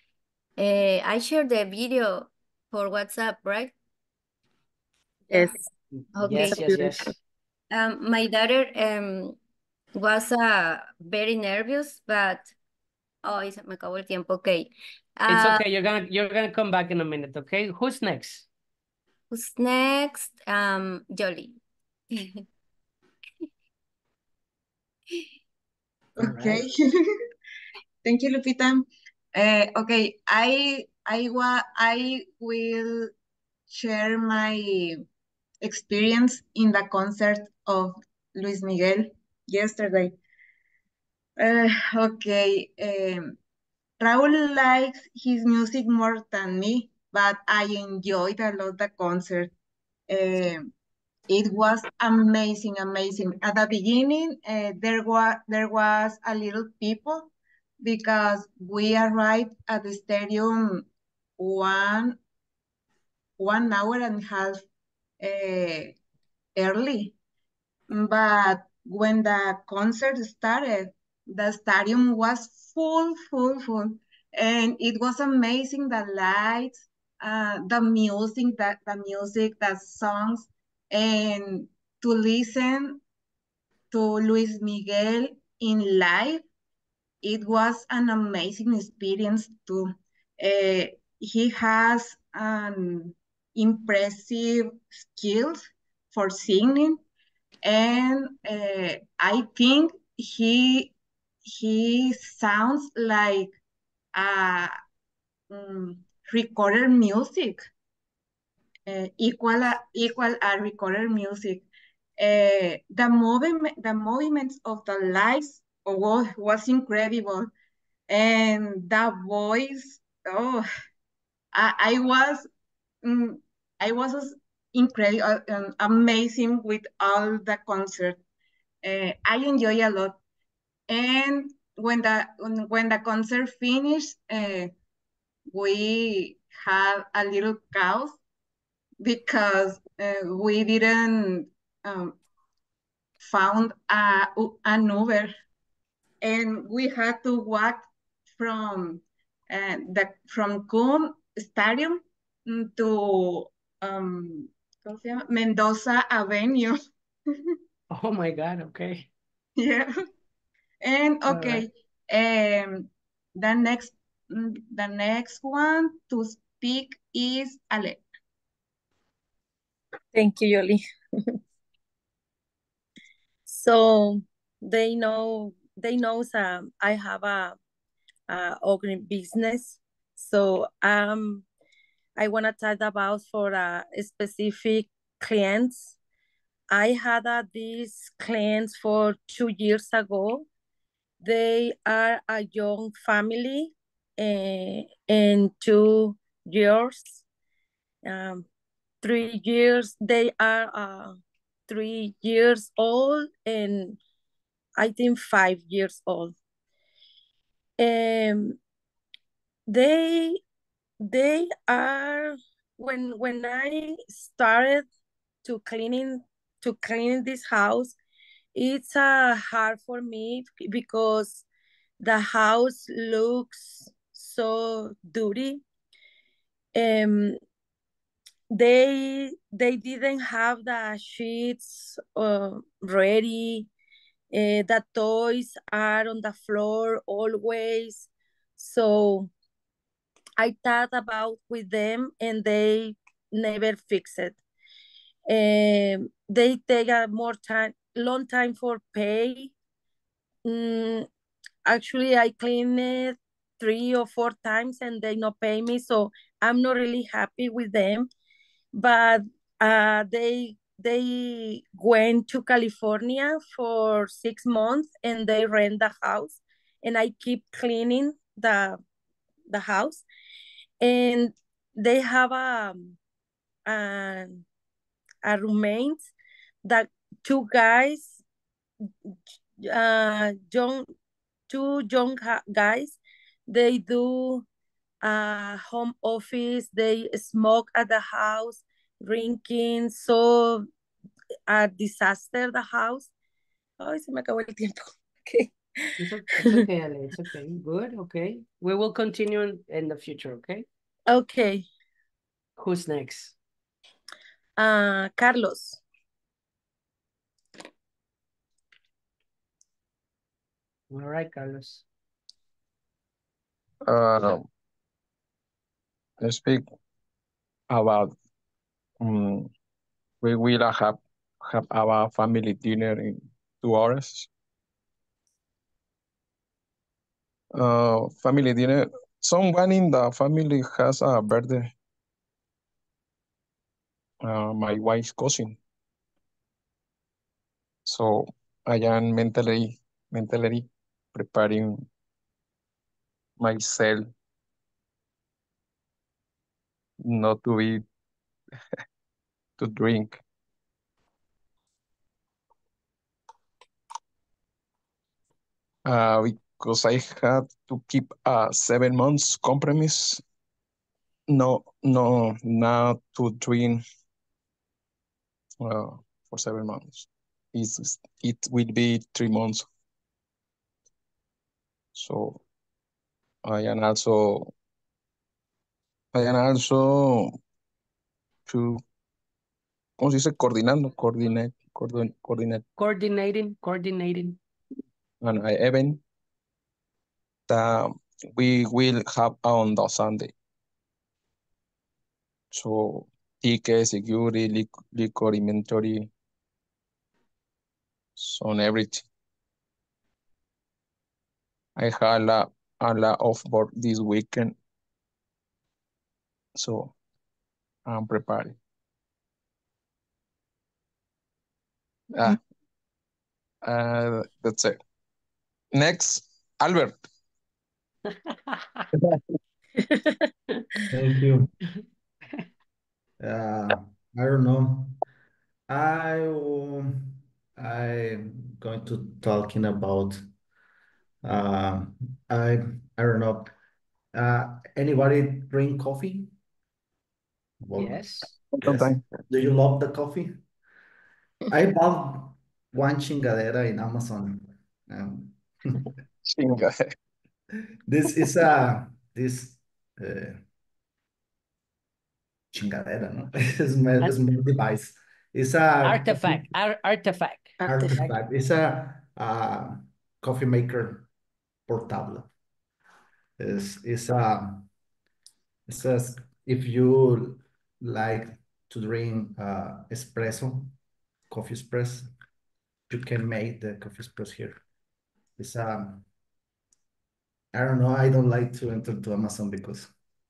Uh, I shared the video for WhatsApp, right? Yes. Okay. Yes, yes, yes. Um, my daughter um was uh very nervous, but oh, se me acabó el tiempo. Okay. It's Uh, okay. You're gonna you're gonna come back in a minute. Okay. Who's next? Who's next? Um, Jolly. Okay. Thank you, Lupita. Uh, okay, I I wa I will share my experience in the concert of Luis Miguel yesterday. Uh, okay, um, Raúl likes his music more than me, but I enjoyed a lot the concert. Um, it was amazing, amazing. At the beginning, uh, there was there was a little people because we arrived at the stadium one one hour and a half uh, early. But when the concert started, the stadium was full, full, full, and it was amazing. The lights, uh, the music, the, the music, the songs, and to listen to Luis Miguel in live, it was an amazing experience too. Uh, he has an impressive skills for singing, and uh, I think he he sounds like a um, recorded music uh, equal a, equal a recorded music. The movement the movements of the lights was, was incredible, and that voice oh I, I was um, I was incredible um, amazing with all the concert. Uh, I enjoy a lot, and when the when, the concert finished, uh, we had a little chaos because uh, we didn't um, found a, an Uber and we had to walk from uh, the from Coon Stadium to um, ¿cómo se llama? Mendoza Avenue. Oh my God. Okay. yeah. And All okay, um, the next mm, the next one to speak is Ale. Thank you, Yoli. so they know they knows um I have a, a organic business. So um I wanna talk about for a specific clients. I had uh, these clients for two years ago. They are a young family uh, and two years. Um, three years, they are uh, three years old and I think five years old. Um, they they are when when I started to cleaning to clean this house, it's uh, hard for me because the house looks so dirty. Um, they they didn't have the sheets uh, ready. Uh, the toys are on the floor always. So I thought about with them and they never fix it. Um, they take a more time, long time for pay. Mm, actually, I clean it three or four times and they not pay me, so I'm not really happy with them. But uh, they they went to California for six months and they rent the house, and I keep cleaning the the house, and they have a a, a roommate that two guys uh young two young guys they do uh home office. They smoke at the house drinking so a disaster the house Ay, se me acabó el tiempo. Okay. It's, o- it's okay, Ale. It's okay. Good. Okay. We will continue in, in the future. Okay. Okay. Who's next? Uh, Carlos. All right, Carlos. Uh, let's speak about um, we will have have our family dinner in two hours. Uh, family dinner. Someone in the family has a birthday. Uh, my wife's cousin. So I am mentally mentally preparing myself not to eat to drink. Uh, because I had to keep a seven months compromise. No, no, not to drink uh, for seven months. It's, it will be three months. So I am also I am also to ¿cómo se dice? Coordinando, coordinate, coordinate, coordinate Coordinating, coordinating. an event that we will have on the Sunday. So ticket, security, lic- liquor inventory, so on everything. I had a a lot of work this weekend. So I'm prepared. Ah, uh, that's it. Next, Albert. Thank you. Uh, I don't know. I um, I'm going to talking about uh I I don't know. Uh, anybody drink coffee? Well, Yes. yes. Do you love the coffee? I bought one chingadera in Amazon. Um, Chinga. this is a this uh, chingadera, no? It's my An small device. It's a artifact, ar artifact. artifact. It's a uh, coffee maker portable. It's it's a it says if you like to drink uh, espresso, coffee espresso, you can make the coffee espresso here. It's um I don't know. I don't like to enter to Amazon because